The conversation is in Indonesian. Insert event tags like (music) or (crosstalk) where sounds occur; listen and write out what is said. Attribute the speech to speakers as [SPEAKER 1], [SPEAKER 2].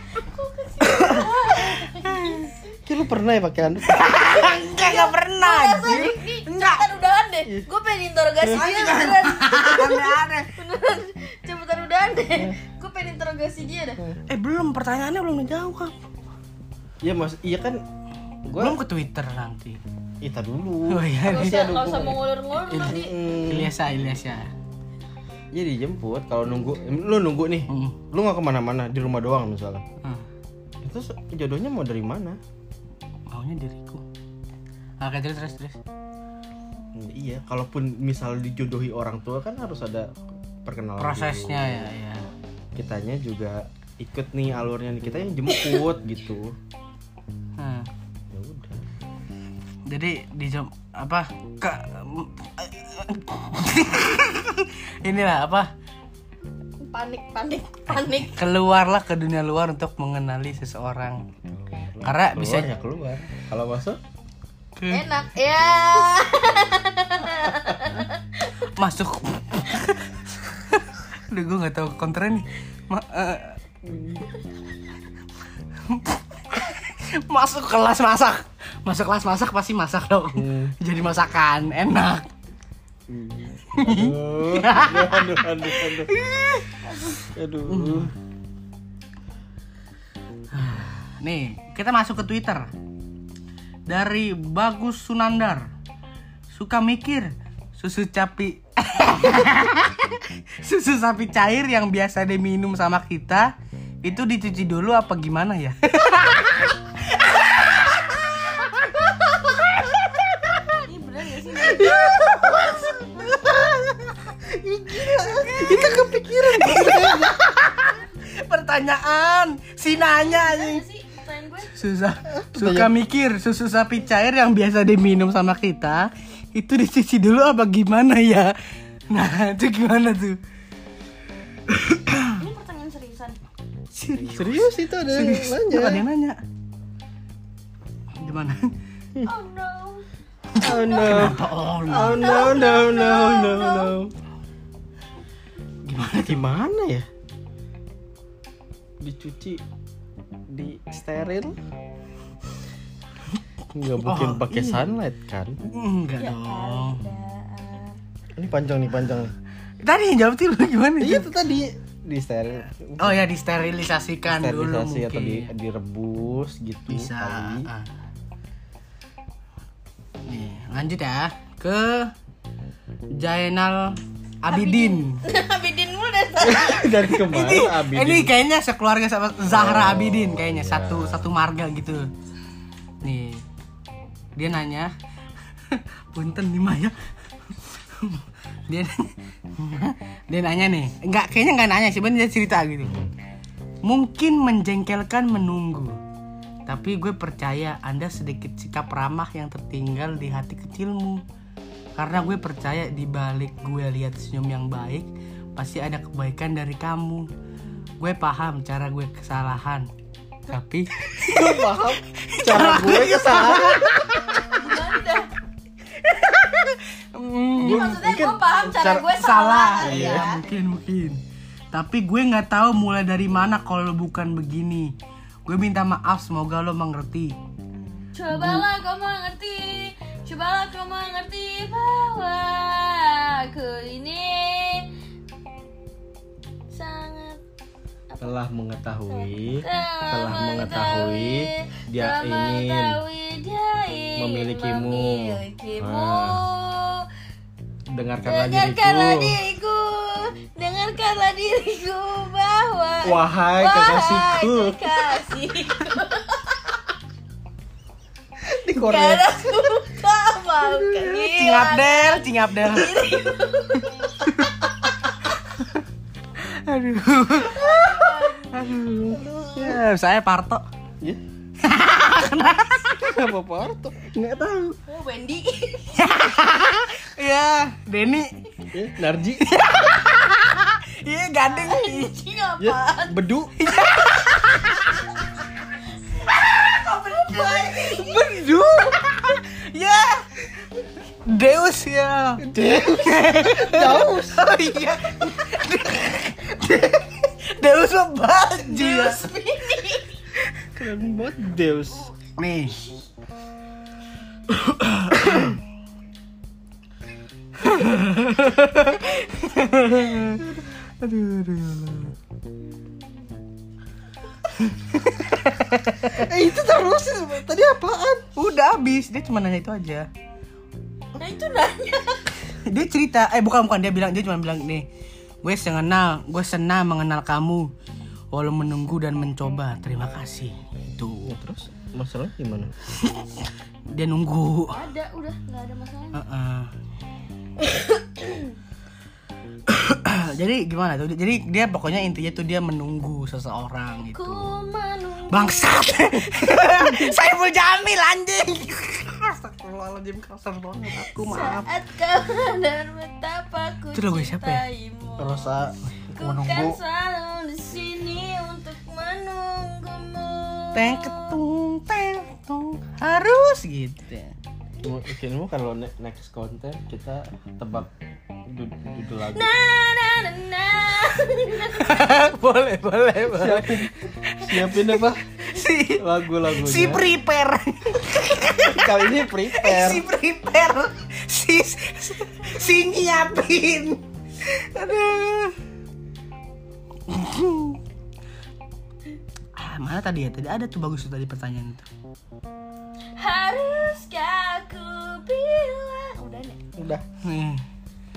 [SPEAKER 1] (laughs)
[SPEAKER 2] Ki lu pernah ya pakai anduk?
[SPEAKER 1] enggak enggak pernah anjir. enggak Iya.
[SPEAKER 3] Cepetan udahan deh. Gue pengen interogasi dia
[SPEAKER 1] (laughs)
[SPEAKER 3] beneran.
[SPEAKER 1] Aneh-aneh.
[SPEAKER 3] Beneran. Cepetan udahan deh.
[SPEAKER 1] Iya.
[SPEAKER 3] Gue pengen interogasi dia dah.
[SPEAKER 1] eh belum pertanyaannya belum dijawab
[SPEAKER 2] (laughs) Iya mas, iya kan gua
[SPEAKER 1] belum ke twitter nanti (laughs)
[SPEAKER 2] Ita dulu.
[SPEAKER 1] oh iya
[SPEAKER 3] Gak
[SPEAKER 1] nih
[SPEAKER 3] usah, gak usah mau ngulur-ngulur lu di.
[SPEAKER 2] Hmm.
[SPEAKER 1] Ilyasa Ilyasa
[SPEAKER 2] Jadi jemput Iya, kalau nunggu lu nunggu nih.
[SPEAKER 1] Hmm.
[SPEAKER 2] Lu nggak kemana mana di rumah doang misalnya.
[SPEAKER 1] Ah,
[SPEAKER 2] Itu jodohnya mau dari mana?
[SPEAKER 1] maunya diriku oke terus terus terus
[SPEAKER 2] Hmm, iya, kalaupun misal dijodohi orang tua kan harus ada perkenalan. dulu.
[SPEAKER 1] prosesnya ya ya
[SPEAKER 2] Kitanya juga ikut nih alurnya nih. kita yang jemput gitu.
[SPEAKER 1] Hmm.
[SPEAKER 2] Ya udah.
[SPEAKER 1] jadi di jam apa ke (laughs) inilah apa
[SPEAKER 3] Panik, panik, panik.
[SPEAKER 1] keluarlah ke dunia luar untuk mengenali seseorang Karena
[SPEAKER 2] Keluar
[SPEAKER 1] bisa- Hmm.
[SPEAKER 2] ya keluar. Kalau masuk
[SPEAKER 3] Enak. Ya.
[SPEAKER 1] masuk Aduh gue gak tau kontra nih Ma- eh. Masuk kelas masak Masuk kelas masak pasti masak dong Jadi masakan enak
[SPEAKER 2] aduh, aduh, aduh, aduh, aduh. Aduh.
[SPEAKER 1] Nih kita masuk ke Twitter Dari Bagus Sunandar Suka mikir Susu capi (laughs) Susu sapi cair yang biasa diminum sama kita Itu dicuci dulu apa gimana ya?
[SPEAKER 3] Ini bener gak sih?
[SPEAKER 1] Kita
[SPEAKER 3] (laughs)
[SPEAKER 1] kepikiran Pertanyaan Si
[SPEAKER 3] Bener gak
[SPEAKER 1] nanya anjing
[SPEAKER 3] Iya sih? Pertanyaan gue.
[SPEAKER 2] (laughs)
[SPEAKER 1] Susah Suka mikir Susu sapi cair yang biasa diminum sama kita Itu dicuci dulu apa gimana ya Nah (laughs) itu gimana tuh
[SPEAKER 3] Ini pertanyaan seriusan.
[SPEAKER 1] Serius
[SPEAKER 2] Serius itu ada yang
[SPEAKER 1] Serius
[SPEAKER 2] Eh, nanya.
[SPEAKER 1] Ada yang nanya
[SPEAKER 2] (laughs)
[SPEAKER 1] Gimana Hmm.
[SPEAKER 3] Oh no.
[SPEAKER 2] Oh no.
[SPEAKER 1] Oh
[SPEAKER 2] Oh no no no (laughs) no no. Gimana gimana ya? Dicuci di steril? Nggak mungkin
[SPEAKER 1] Oh,
[SPEAKER 2] pakai
[SPEAKER 1] iya.
[SPEAKER 2] sunlight kan?
[SPEAKER 1] Enggak dong
[SPEAKER 2] Ini panjang nih panjang.
[SPEAKER 1] Tadi yang jawab tuh lu gimana Jun?
[SPEAKER 2] Iya itu tadi Kan di steril.
[SPEAKER 1] Oh ya disterilisasikan dulu
[SPEAKER 2] Sterilisasi
[SPEAKER 1] mungkin
[SPEAKER 2] atau di- direbus gitu
[SPEAKER 1] bisa
[SPEAKER 2] (laughs) kali.
[SPEAKER 1] ah. nih lanjut ya ke Jainal Abidin
[SPEAKER 3] (laughs) Abidin mulu dah
[SPEAKER 2] (laughs)
[SPEAKER 3] salah.
[SPEAKER 2] Ah, Dari kemarin
[SPEAKER 1] Eh,
[SPEAKER 2] abis
[SPEAKER 1] ini kayaknya sekeluarga sama Zahra Abidin kayaknya satu satu marga gitu nih dia nanya punten nih Maya dia dia nanya nih nggak kayaknya nggak nanya sih cuman dia cerita gitu mungkin menjengkelkan menunggu tapi gue percaya anda sedikit sikap ramah yang tertinggal di hati kecilmu karena gue percaya di balik gue lihat senyum yang baik pasti ada kebaikan dari kamu gue paham cara gue kesalahan tapi
[SPEAKER 2] Gua paham cara gue kesalahan.
[SPEAKER 3] Gimana dah?
[SPEAKER 1] Mm,
[SPEAKER 3] Ini maksudnya gue paham cara,
[SPEAKER 1] Nah,
[SPEAKER 2] Hmm. cara- iya.
[SPEAKER 3] gue salah.
[SPEAKER 1] salah
[SPEAKER 3] kali
[SPEAKER 1] ya
[SPEAKER 3] ya.
[SPEAKER 1] mungkin mungkin tapi gue nggak tahu mulai dari mana kalau bukan begini gue minta maaf semoga lo mengerti
[SPEAKER 3] Cobalah kau mengerti, cobalah kau mengerti bahwa aku ini sangat
[SPEAKER 2] telah mengetahui
[SPEAKER 3] telah,
[SPEAKER 2] Iya, telah mengetahui dia
[SPEAKER 3] telah
[SPEAKER 2] ingin
[SPEAKER 3] mengetahui dia ingin
[SPEAKER 2] memilikimu.
[SPEAKER 3] memilikimu.
[SPEAKER 2] dengarkanlah
[SPEAKER 3] Dengarkanlah
[SPEAKER 2] diriku
[SPEAKER 3] diriku, dengarkanlah diriku bahwa
[SPEAKER 2] wahai
[SPEAKER 3] Wahai
[SPEAKER 2] kekasihku
[SPEAKER 1] (laughs)
[SPEAKER 3] kekasihku.
[SPEAKER 2] di
[SPEAKER 3] Gak
[SPEAKER 2] kornet
[SPEAKER 3] ada ya. suka mau
[SPEAKER 1] Cingap
[SPEAKER 3] gila
[SPEAKER 1] del, cingap del. (laughs) Aduh. Aduh. Ya, saya Parto.
[SPEAKER 2] ya kenapa Parto nggak tahu
[SPEAKER 3] Oh, Wendy
[SPEAKER 1] Ya, Denny.
[SPEAKER 2] ya Narji
[SPEAKER 1] Iya, gading.
[SPEAKER 3] Anjing
[SPEAKER 2] ya
[SPEAKER 3] apa?
[SPEAKER 2] Bedu
[SPEAKER 1] Bedu. Ya. Deus ya.
[SPEAKER 2] Deus
[SPEAKER 1] Deus. Oh iya. Deus mah baju
[SPEAKER 3] Iya.
[SPEAKER 1] ya.
[SPEAKER 2] keren banget Deus
[SPEAKER 1] Nih. aduh, aduh.
[SPEAKER 2] eh itu terus tadi apaan
[SPEAKER 1] Udah habis, dia cuma nanya itu aja.
[SPEAKER 3] Nah itu nanya
[SPEAKER 1] (laughs) Dia cerita, eh bukan bukan dia bilang, dia cuma bilang nih. Gue sengenal, gue senang mengenal kamu. Walau menunggu dan mencoba, terima kasih. Itu.
[SPEAKER 2] ya, terus masalah gimana
[SPEAKER 1] Dia nunggu.
[SPEAKER 3] Ada udah gak ada masalah
[SPEAKER 1] Heeh. (coughs) Jadi gimana tuh? Jadi dia pokoknya intinya tuh dia menunggu seseorang
[SPEAKER 3] Ku
[SPEAKER 1] gitu.
[SPEAKER 3] menunggu
[SPEAKER 1] Bangsat. (laughs) Saiful Jamil anjing. Astagfirullahaladzim kasar banget aku maaf.
[SPEAKER 3] saat kau sadar betapa ku
[SPEAKER 1] Itu lagu siapa ya?
[SPEAKER 3] cintaimu
[SPEAKER 1] Rosa
[SPEAKER 3] Ku kan selalu di sini untuk menunggumu
[SPEAKER 1] Teng ketung teng tung harus gitu.
[SPEAKER 2] Mungkin kalau ne- next konten kita tebak jud- judul lagu
[SPEAKER 1] Nah.
[SPEAKER 2] (laughs)
[SPEAKER 3] Na na na na (laughs)
[SPEAKER 1] boleh boleh boleh.
[SPEAKER 2] siapin apa
[SPEAKER 1] Si
[SPEAKER 2] lagu-lagunya
[SPEAKER 1] si prepare. (laughs)
[SPEAKER 2] kali ini
[SPEAKER 1] Si
[SPEAKER 2] prepare
[SPEAKER 1] prepare. Si si, si nyiapin. Aduh. Ah, mana tadi ya? Tadi ada tuh bagus tuh tadi pertanyaan itu.
[SPEAKER 3] Haruskah aku bilang Oh, Udah nih
[SPEAKER 2] udah
[SPEAKER 1] Nih.